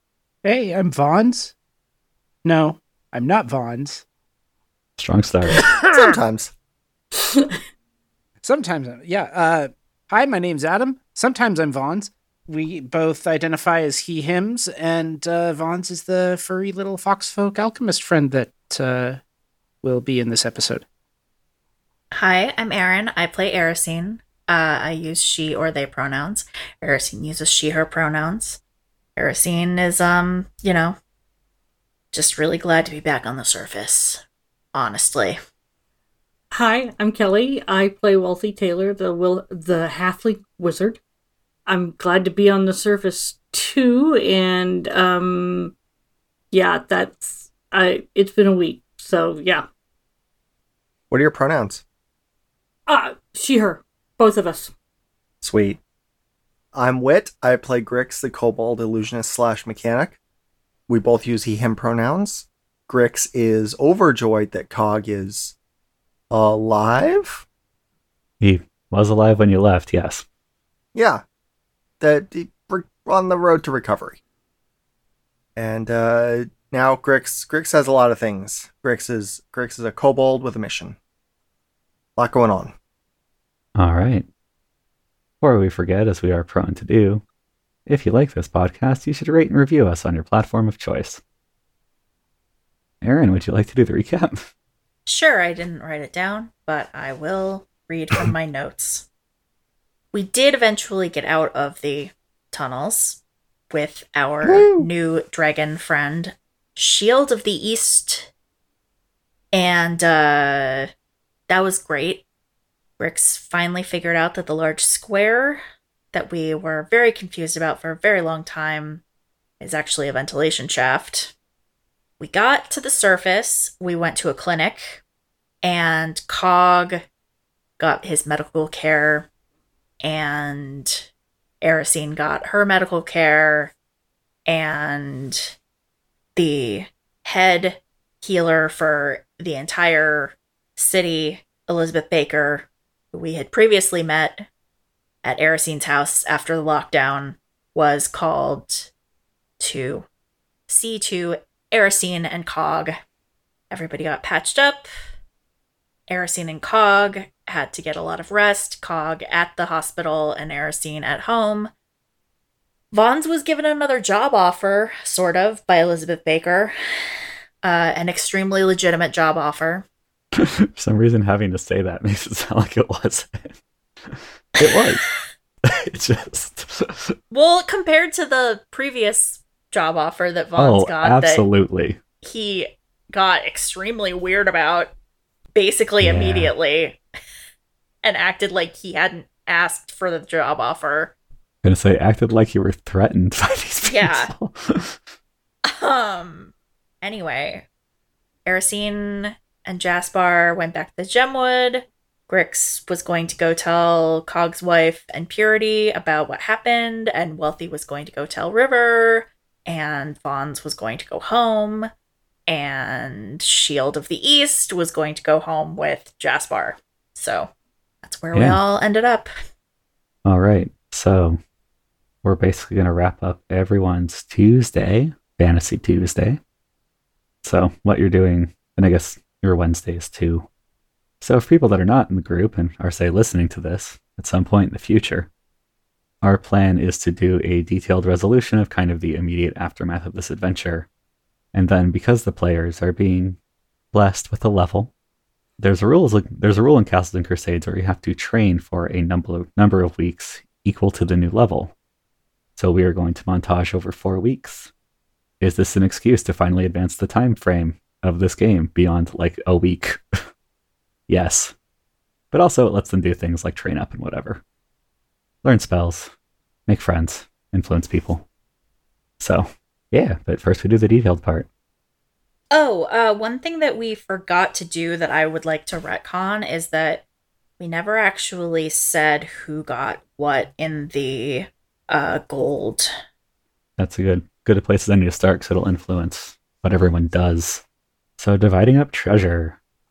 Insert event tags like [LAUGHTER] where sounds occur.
Hey, I'm Vons. No, I'm not Vons. Strong start. Sometimes. [LAUGHS] Sometimes, I'm- yeah. Uh, hi, my name's Adam. Sometimes I'm Vons. We both identify as he, hims, and uh, Vons is the furry little fox folk alchemist friend that uh, will be in this episode. Hi, I'm Erin. I play Erisine. Uh, I use she or they pronouns. Erisine uses she her pronouns. Erisine is um, you know, just really glad to be back on the surface. Honestly. Hi, I'm Kelly. I play Wealthy Taylor, the will the halfling wizard. I'm glad to be on the surface too, and um, yeah, that's I. It's been a week, so yeah. What are your pronouns? Ah, she, her, both of us. Sweet. I'm Wit. I play Grix, the kobold illusionist slash mechanic. We both use he, him pronouns. Grix is overjoyed that Cog is alive? he was alive when you left, yes. Yeah. That he- we're on the road to recovery. And uh, now Grix Grix has a lot of things. Grix is Grix is a kobold with a mission. A lot going on. All right. Before we forget, as we are prone to do, if you like this podcast, you should rate and review us on your platform of choice. Aaron, would you like to do the recap? Sure, I didn't write it down, but I will read from my notes. We did eventually get out of the tunnels with our Woo. new dragon friend, Shield of the East. And uh that was great. Rick's finally figured out that the large square that we were very confused about for a very long time is actually a ventilation shaft. We got to the surface, we went to a clinic, and Cog got his medical care, and Erisine got her medical care, and the head healer for the entire city, Elizabeth Baker, who we had previously met at Erisine's house after the lockdown, was called to see to Erisine and Cog. Everybody got patched up. Erisine and Cog had to get a lot of rest. Cog at the hospital and Erisine at home. Vons was given another job offer, sort of, by Elizabeth Baker. Uh, an extremely legitimate job offer. For some reason, having to say that [LAUGHS] makes it sound like it was. it was. [LAUGHS] it just. Well, compared to the previous job offer that Vaughn's Oh, got, absolutely. that he got extremely weird about basically Yeah. immediately [LAUGHS] and acted like he hadn't asked for the job offer. Gonna say, acted like you were threatened by these people. [LAUGHS] Yeah. Um. Anyway, Erisine and Jaspar went back to Gemwood. Grix was going to go tell Cog's wife and Purity about what happened, and Wealthy was going to go tell River, and Vons was going to go home, and Shield of the East was going to go home with Jaspar. So that's where we Yeah. all ended up. All right. So we're basically going to wrap up everyone's Tuesday, Fantasy Tuesday. So what you're doing, and I guess your Wednesdays too. So for people that are not in the group and are, say, listening to this at some point in the future, our plan is to do a detailed resolution of kind of the immediate aftermath of this adventure. And then because the players are being blessed with a level, there's a rule is like there's a rule in Castles and Crusades where you have to train for a number of, number of weeks equal to the new level. So we are going to montage over four weeks. Is this an excuse to finally advance the time frame of this game beyond like a week? [LAUGHS] yes, but also it lets them do things like train up and whatever, learn spells, make friends, influence people. So yeah, but first we do the detailed part. Oh, uh, one thing that we forgot to do that I would like to retcon is that we never actually said who got what in the uh, gold. That's a good good a place as any to start because it'll influence what everyone does. So dividing up treasure.